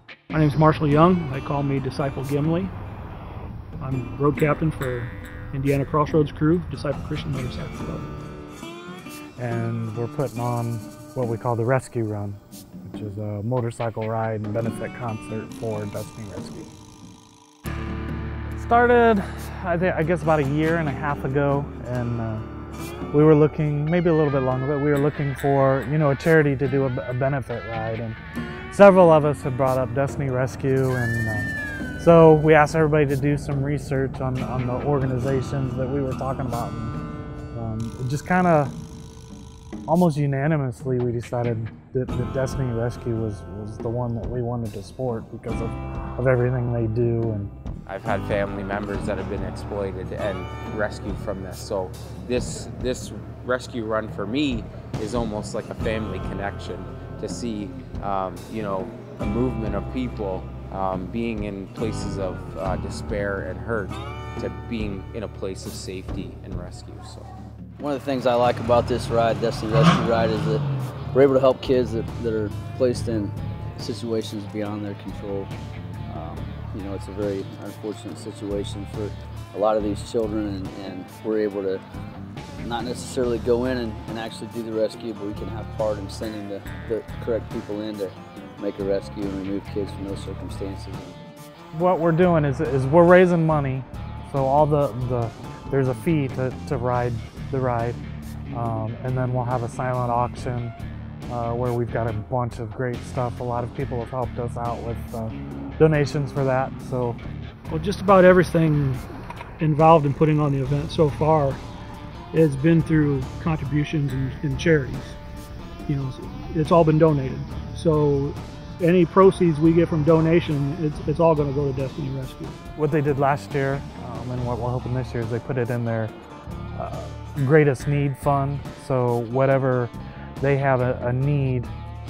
My name is Marshall Young. They call me Disciple Gimli. I'm road captain for Indiana Crossroads crew, Disciple Christian Motorcycle Club. And we're putting on what we call the Rescue Run, which is a motorcycle ride and benefit concert for Destiny Rescue. Started, I, guess, about a year and a half ago, and uh, we were looking, maybe a little bit longer, but we were looking for, you know, a charity to do a, a benefit ride. And several of us had brought up Destiny Rescue, and uh, so we asked everybody to do some research on, on the organizations that we were talking about. And, um, just kind of, almost unanimously, we decided that, that Destiny Rescue was, was the one that we wanted to support because of, of everything they do. and I've had family members that have been exploited and rescued from this. So this this rescue run for me is almost like a family connection to see, um, you know, a movement of people um, being in places of uh, despair and hurt to being in a place of safety and rescue. So one of the things I like about this ride, Destiny Rescue Ride, is that we're able to help kids that, that are placed in situations beyond their control. You know, it's a very unfortunate situation for a lot of these children, and, and we're able to not necessarily go in and, and, actually do the rescue, but we can have part in sending the, the correct people in to make a rescue and remove kids from those circumstances. What we're doing is, is we're raising money, so all the, the there's a fee to, to ride the ride, um, and then we'll have a silent auction uh, where we've got a bunch of great stuff. A lot of people have helped us out with uh, donations for that. So, well, just about everything involved in putting on the event so far has been through contributions and, and charities. You know, it's all been donated. So any proceeds we get from donation, it's, it's all going to go to Destiny Rescue. What they did last year um, and what we're hoping this year is they put it in their uh, greatest need fund. So whatever they have a, a need